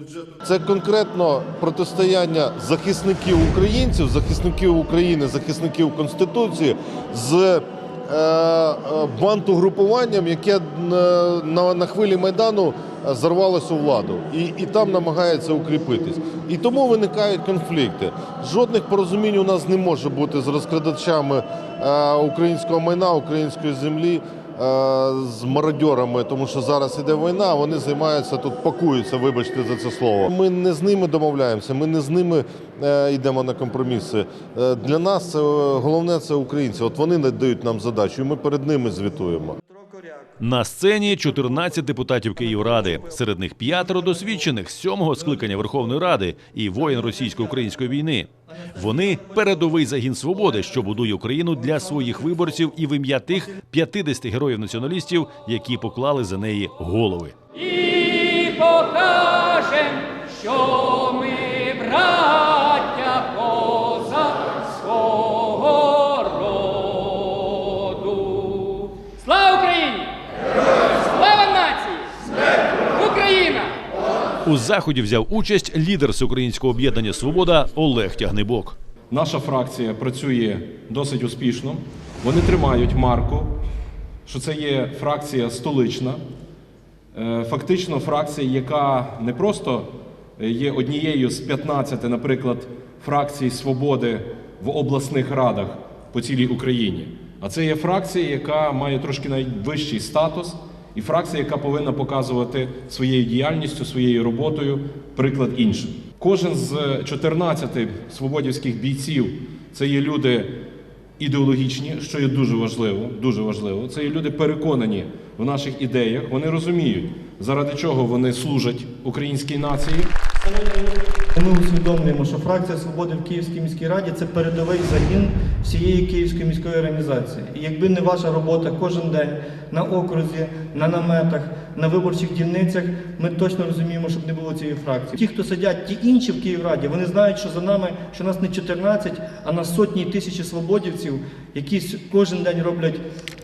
Це конкретно протистояння захисників українців, захисників України, захисників Конституції з бантугрупуванням, яке на, на, на хвилі Майдану е, зарвалося у владу і, і там намагається укріпитись. І тому виникають конфлікти. Жодних порозумінь у нас не може бути з розкрадачами е, українського майна, української землі. Е, З мародьорами, тому що зараз іде війна, вони займаються тут, пакуються, вибачте за це слово. Ми не з ними домовляємося, ми не з ними е, йдемо на компроміси. Е, для нас це, головне це українці. От вони надають нам задачу, і ми перед ними звітуємо. На сцені 14 депутатів Київради. Серед них п'ятеро досвідчених з сьомого скликання Верховної Ради і воїн російсько-української війни. Вони передовий загін свободи, що будує Україну для своїх виборців і в ім'я тих 50 героїв націоналістів, які поклали за неї голови. і покажем, що ми браття У заході взяв участь лідер всеукраїнського об'єднання Свобода Олег Тягнебок. Наша фракція працює досить успішно. Вони тримають марку, що це є фракція столична, Е, фактично фракція, яка не просто є однією з 15, наприклад, фракцій свободи в обласних радах по цілій Україні, а це є фракція, яка має трошки найвищий статус, і фракція, яка повинна показувати своєю діяльністю, своєю роботою приклад іншим. Кожен з 14 свободівських бійців це є люди ідеологічні, що є дуже важливо, дуже важливо. Це є люди переконані в наших ідеях. Вони розуміють, заради чого вони служать українській нації. Ми усвідомлюємо, що фракція свободи в Київській міській раді це передовий загін всієї Київської міської організації. І якби не ваша робота кожен день на окрузі, на наметах, на виборчих дільницях, ми точно розуміємо, щоб не було цієї фракції. Ті, хто сидять, ті інші в Київраді, вони знають, що за нами, що нас не 14, а нас сотні тисячі свободівців, які кожен день роблять